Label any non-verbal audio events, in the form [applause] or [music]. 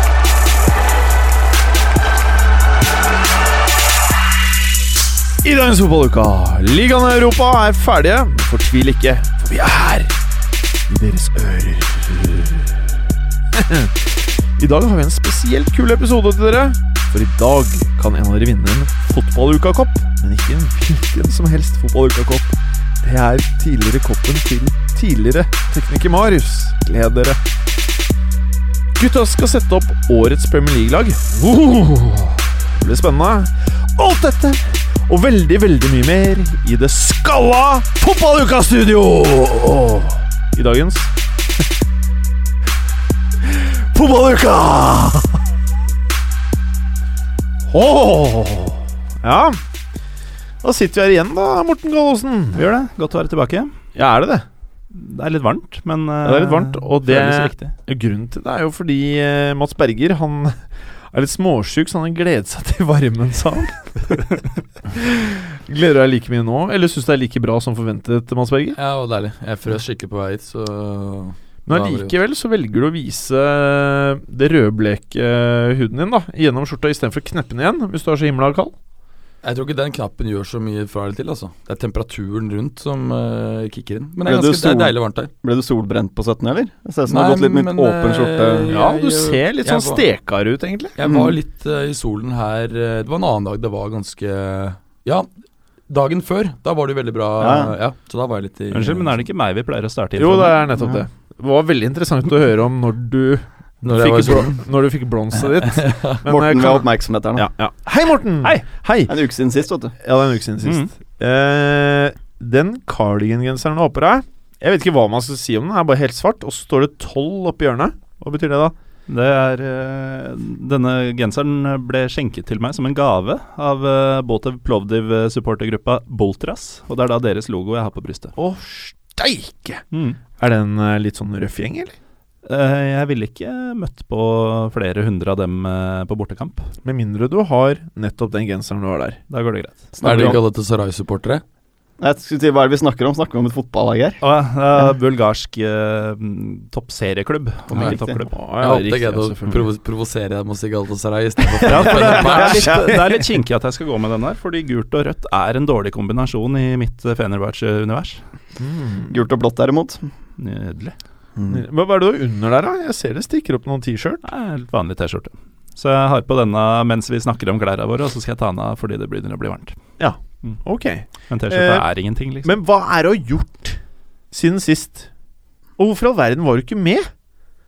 I dagens fotballuka, ligaen i Europa er ferdige. Fortvil ikke, for vi er her. I deres ører. [laughs] I dag har vi en spesielt kul episode til dere. For i dag kan en av dere vinne en fotballukakopp. Men ikke en hvilken som helst fotballukakopp. Det er tidligere koppen til tidligere tekniker Marius. Gled dere. Gutta skal sette opp årets Premier League-lag. Oh, det blir spennende. Alt dette og veldig, veldig mye mer i det skalla fotballuka-studio! I dagens Fotballuka! Åh! Ja. Da sitter vi her igjen, da, Morten Gallosen. Vi gjør det. Godt å være tilbake. Ja, er det det? Det er litt varmt, men Ja, det er litt varmt, og det er. Grunnen til det er jo fordi uh, Mats Berger han er litt småsjuk, så han har gledet seg til varmen, sa han. [laughs] Gleder du deg like mye nå, eller syns du det er like bra som forventet, Mats Berger? Ja, det var deilig. Jeg frøs skikkelig på vei hit, så Men allikevel så velger du å vise det rødbleke huden din da gjennom skjorta istedenfor å kneppe den igjen, hvis du er så himla kald. Jeg tror ikke den knappen gjør så mye fra eller til, altså. Det er temperaturen rundt som uh, kicker inn. Men det er, ganske, sol, det er deilig varmt her. Ble du solbrent på 17, eller? Det ser ut som du har gått litt med åpen skjorte. eh, Ja, du ser litt sånn stekere ut, egentlig. Jeg Mm. var litt uh, i solen her Det var en annen dag det var ganske Ja, dagen før. Da var det jo veldig bra. Ja. Ja, så da var jeg litt i Unnskyld, men er det ikke meg vi pleier å starte i? Jo, det er nettopp det. Det var veldig interessant å høre om når du Når fikk, når du fikk blomstet ditt. [laughs] Men, Morten eh, vil ha oppmerksomhet her nå. ja, ja. Hei, Morten! Hei. Hei! En uke siden sist, vet du. Ja, det er en uke siden sist. Eh, den cardigan-genseren du har på deg Jeg vet ikke hva man skal si om den. Den er bare helt svart, og så står det 12 oppi hjørnet. Hva betyr det, da? Det er eh, Denne genseren ble skjenket til meg som en gave av uh, Botev Plovdiv-supportergruppa Boltras. Og det er da deres logo jeg har på brystet. Å, steike! Mm. Er det en litt sånn røff gjeng, eller? Eh, jeg ville ikke møtt på flere hundre av dem eh, på bortekamp. Med mindre du har nettopp den genseren du har der. Da går det greit. Er Snakker er det ikke alle til Sarai-supportere? jeg skulle si, hva er det vi snakker om? Snakker vi om et fotballag her? Og, ja, bulgarsk eh, toppserieklubb, om Ja, ikke toppklubb. Jeg håpet jeg riktig, greide å provo provosere deg med å [laughs] si Galatasaray istedenfor Ja, det, det, er litt, det er litt kinkig at jeg skal gå med den der, fordi gult og rødt er en dårlig kombinasjon i mitt eh, Fenerbahçe-univers. Mm. Gult og blått, derimot. Nydelig. Hva hva er det du har under der, da? Jeg ser det stikker opp noen er helt vanlig T-skjorte. Så jeg har på denne mens vi snakker om klærne våre, og så skal jeg ta den av fordi det begynner å bli varmt. Ja, Ok. Men T-skjorte Eh, er ingenting, liksom. Men hva er det du har gjort siden sist? Og hvorfor i all verden var du ikke med?